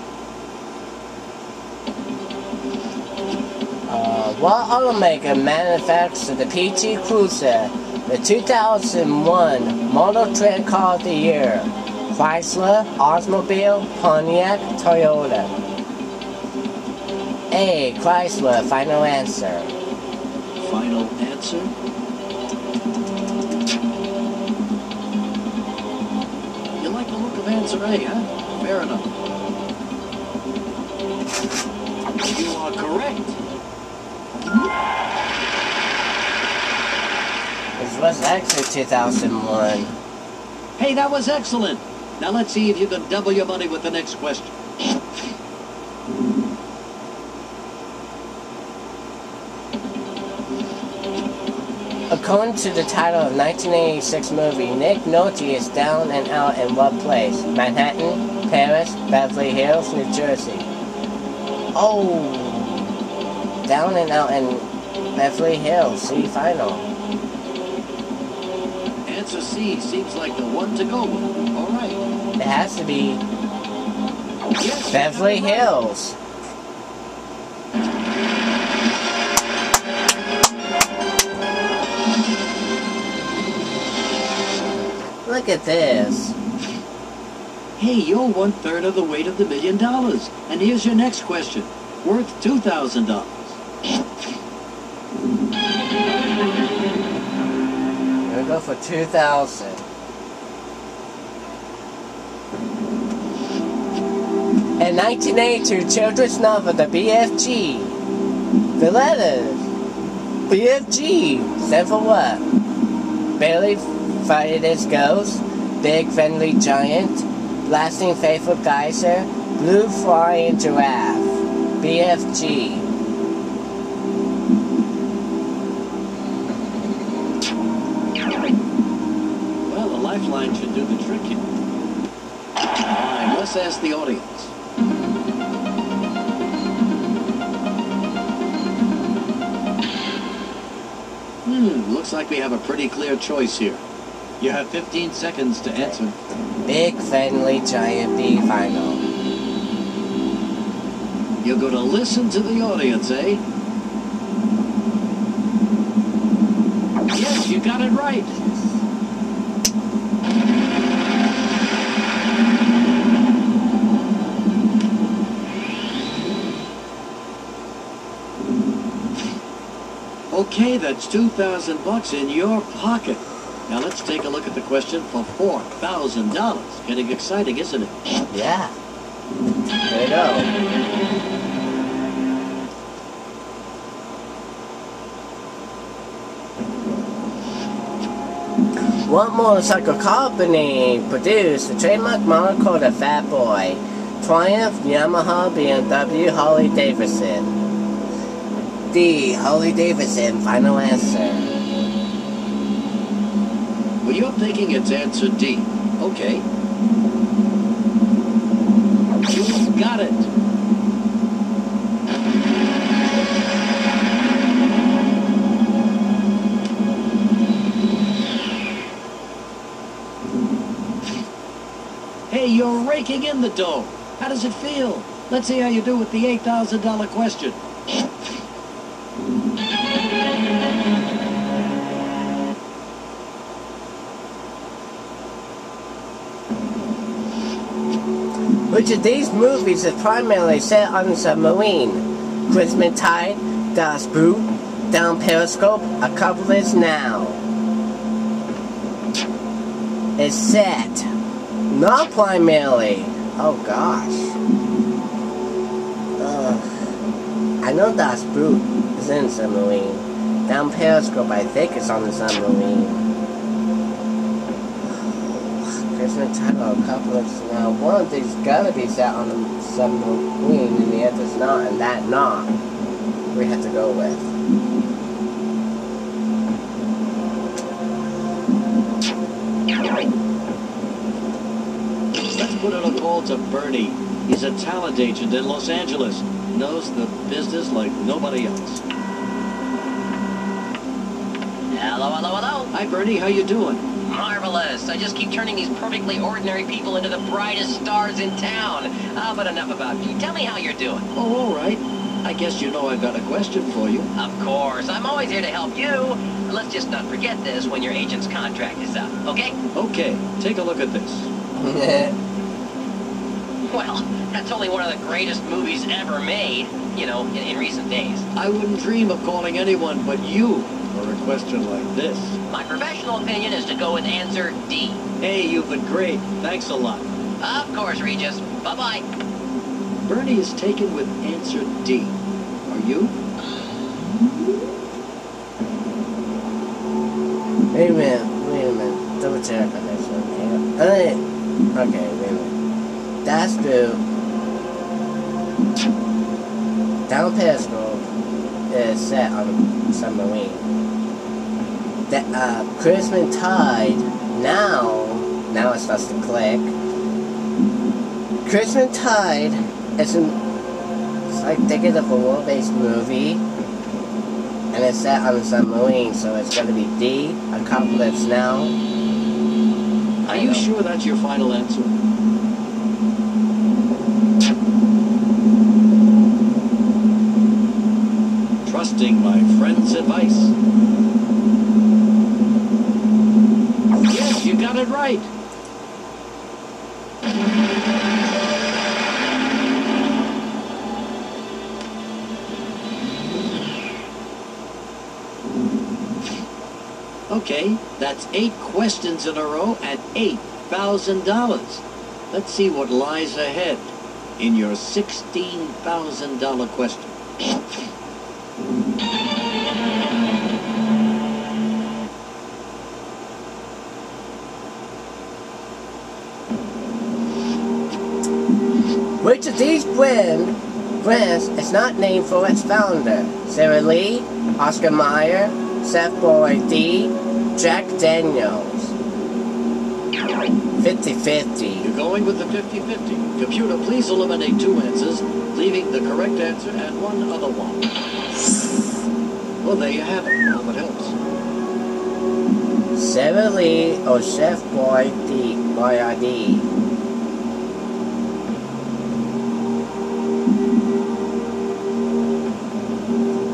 Uh, what automaker manufactured the PT Cruiser, the 2001 Motor Trend Car of the Year? Chrysler, Oldsmobile, Pontiac, Toyota. A. Chrysler, final answer. Final answer? You like the look of answer A, huh? Fair enough. You are correct. This was actually 2001. Hey, that was excellent. Now let's see if you can double your money with the next question. According to the title of 1986 movie, Nick Nolte is down and out in what place? Manhattan, Paris, Beverly Hills, New Jersey. Oh, down and out in Beverly Hills. See final. Answer C seems like the one to go with. All right. It has to be Yes, Beverly. Hills. At this. Hey, you're one third of the weight of the million dollars. And here's your next question, worth two thousand dollars. We'll go for 2000. In 1982, children's novel The BFG. The letters. BFG. Stand for what? Barely fighted its ghost. Big friendly giant. Lasting faithful geyser. Blue flying giraffe. BFG. Well, the lifeline should do the trick here. Let's ask the audience. Hmm, looks like we have a pretty clear choice here. You have 15 seconds to answer. Big friendly giant B final. You're going to listen to the audience, eh? Yes, you got it right. Okay, that's 2,000 bucks in your pocket. Now let's take a look at the question for $4,000. Getting exciting, isn't it? Yeah. There you go. What motorcycle company produced the trademark model called the Fat Boy? Triumph, Yamaha, BMW, Harley Davidson. D. Harley Davidson. Final answer. You're thinking it's answer D. Okay. You got it. Hey, you're raking in the dough. How does it feel? Let's see how you do with the $8,000 question. Which of these movies is primarily set on a submarine? Christmas Tide, Das Boot, Down Periscope, Apocalypse Now. It's set. Not primarily. Oh gosh. Ugh. I know Das Boot is in a submarine. Down Periscope, I think it's on the submarine. Christmas title a couple of now one of these gotta be set on the submarine and the other's not and that not we have to go with. Let's put in a call to Bernie. He's a talent agent in Los Angeles. Knows the business like nobody else. Hello, hello, hello. Hi, Bernie. How you doing? Marvelous. I just keep turning these perfectly ordinary people into the brightest stars in town. Ah, but enough about me. Tell me how you're doing. Oh, all right. I guess you know I've got a question for you. Of course. I'm always here to help you. Let's just not forget this when your agent's contract is up, okay? Okay, take a look at this. Well, that's only one of the greatest movies ever made, you know, in, in recent days. I wouldn't dream of calling anyone but you question like this. My professional opinion is to go with answer D. Hey, you've been great. Thanks a lot. Of course, Regis. Bye-bye. Bernie is taken with answer D. Are you? wait a minute, wait a minute. Double check on this one. here. Uh, okay, wait a minute. Das Boot Down Periscope is set on a submarine. The uh, Christmas Tide now now it starts to click. Christmas Tide is an it's like thinking of a war-based movie and it's set on a submarine, so it's gonna be D, Apocalypse Now. Are you sure that's your final answer? Trusting my friend's advice. right. Okay, that's eight questions in a row at $8,000. Let's see what lies ahead in your $16,000 question. Which of these brand, brands is not named for its founder? Sara Lee, Oscar Mayer, Chef Boyardee, Jack Daniels. 50-50. You're going with the 50-50. Computer, please eliminate two answers, leaving the correct answer and one other one. Well, there you have it. Hope it helps. Sara Lee or Chef Boyardee. Boyardee. I think